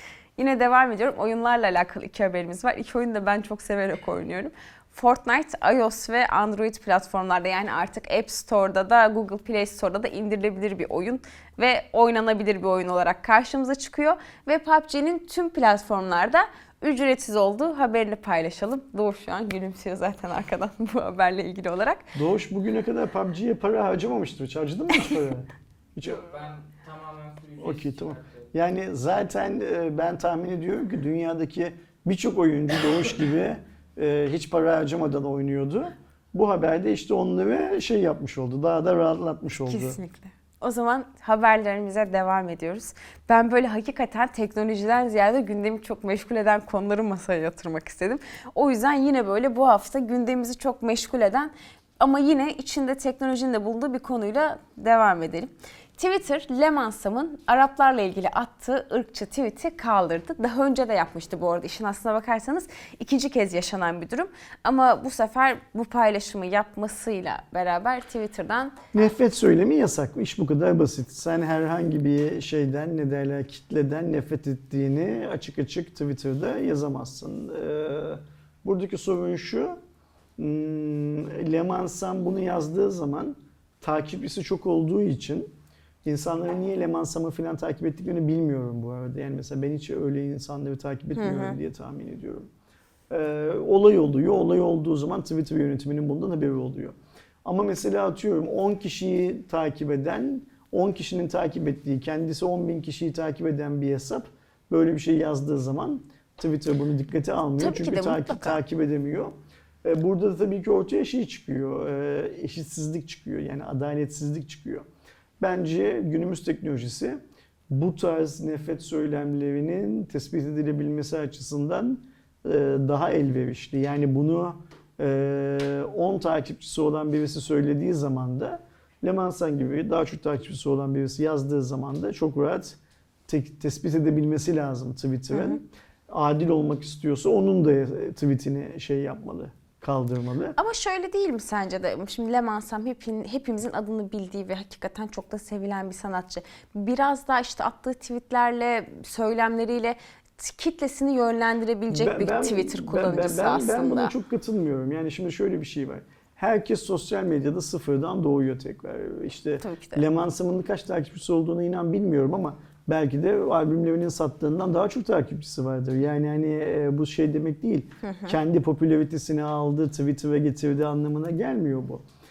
Yine devam ediyorum. Oyunlarla alakalı iki haberimiz var. İki oyunu da ben çok severek oynuyorum. Fortnite iOS ve Android platformlarda yani artık App Store'da da Google Play Store'da da indirilebilir bir oyun ve oynanabilir bir oyun olarak karşımıza çıkıyor. Ve PUBG'nin tüm platformlarda ücretsiz olduğu haberini paylaşalım. Doğu şu an gülümsüyor zaten arkadan bu haberle ilgili olarak. Doğuş bugüne kadar PUBG'ye para harcamamıştır. Hiç harcadın mı hiç para? Hiç... Ben tamamen Okey tamam. Yani zaten e, ben tahmin ediyorum ki dünyadaki birçok oyuncu Doğuş gibi e, hiç para harcamadan oynuyordu. Bu haberde işte onları şey yapmış oldu. Daha da rahatlatmış oldu. Kesinlikle. O zaman haberlerimize devam ediyoruz. Ben böyle hakikaten teknolojiden ziyade gündemi çok meşgul eden konuları masaya yatırmak istedim. O yüzden yine böyle bu hafta gündemimizi çok meşgul eden ama yine içinde teknolojinin de bulunduğu bir konuyla devam edelim. Twitter, Lemansam'ın Araplarla ilgili attığı ırkçı tweet'i kaldırdı. Daha önce de yapmıştı bu arada. İşin aslına bakarsanız ikinci kez yaşanan bir durum. Ama bu sefer bu paylaşımı yapmasıyla beraber Twitter'dan Nefret söylemi yasak. İş bu kadar basit. Sen herhangi bir şeyden ne derler kitleden nefret ettiğini açık açık Twitter'da yazamazsın. Ee, buradaki sorun şu. Hmm, Lemansan bunu yazdığı zaman takipçisi çok olduğu için insanların niye Lemansam'ı falan takip ettiklerini bilmiyorum bu arada. Yani mesela ben hiç öyle insanları takip etmiyorum diye tahmin ediyorum. Ee, olay oluyor. Olay olduğu zaman Twitter yönetiminin bundan haberi oluyor. Ama mesela atıyorum 10 kişiyi takip eden, 10 kişinin takip ettiği, kendisi 10 bin kişiyi takip eden bir hesap böyle bir şey yazdığı zaman Twitter bunu dikkate almıyor. Tabii Çünkü de takip, mutlaka. takip edemiyor. Ee, Burada da tabii ki ortaya şey çıkıyor, e, eşitsizlik çıkıyor yani adaletsizlik çıkıyor. Bence günümüz teknolojisi bu tarz nefret söylemlerinin tespit edilebilmesi açısından e, daha elverişli. Yani bunu e, 10 takipçisi olan birisi söylediği zaman da Lemansan gibi daha çok takipçisi olan birisi yazdığı zaman da çok rahat te- tespit edebilmesi lazım Twitter'ın. Adil olmak istiyorsa onun da tweetini şey yapmalı, kaldırmalı. Ama şöyle değil mi sence de? Şimdi Lemansam hepin, hepimizin adını bildiği ve hakikaten çok da sevilen bir sanatçı. Biraz daha işte attığı tweetlerle, söylemleriyle kitlesini yönlendirebilecek Ben- bir ben- Twitter ben- kullanıcısı ben, ben, aslında. Ben buna çok katılmıyorum. Yani şimdi şöyle bir şey var. Herkes sosyal medyada sıfırdan doğuyor tekrar. İşte. Leman Sam'ın kaç takipçisi olduğunu inan bilmiyorum ama belki de albümlerinin sattığından daha çok takipçisi vardır. Yani hani e, bu şey demek değil. Kendi popülaritesini aldı, Twitter'a getirdi anlamına gelmiyor bu.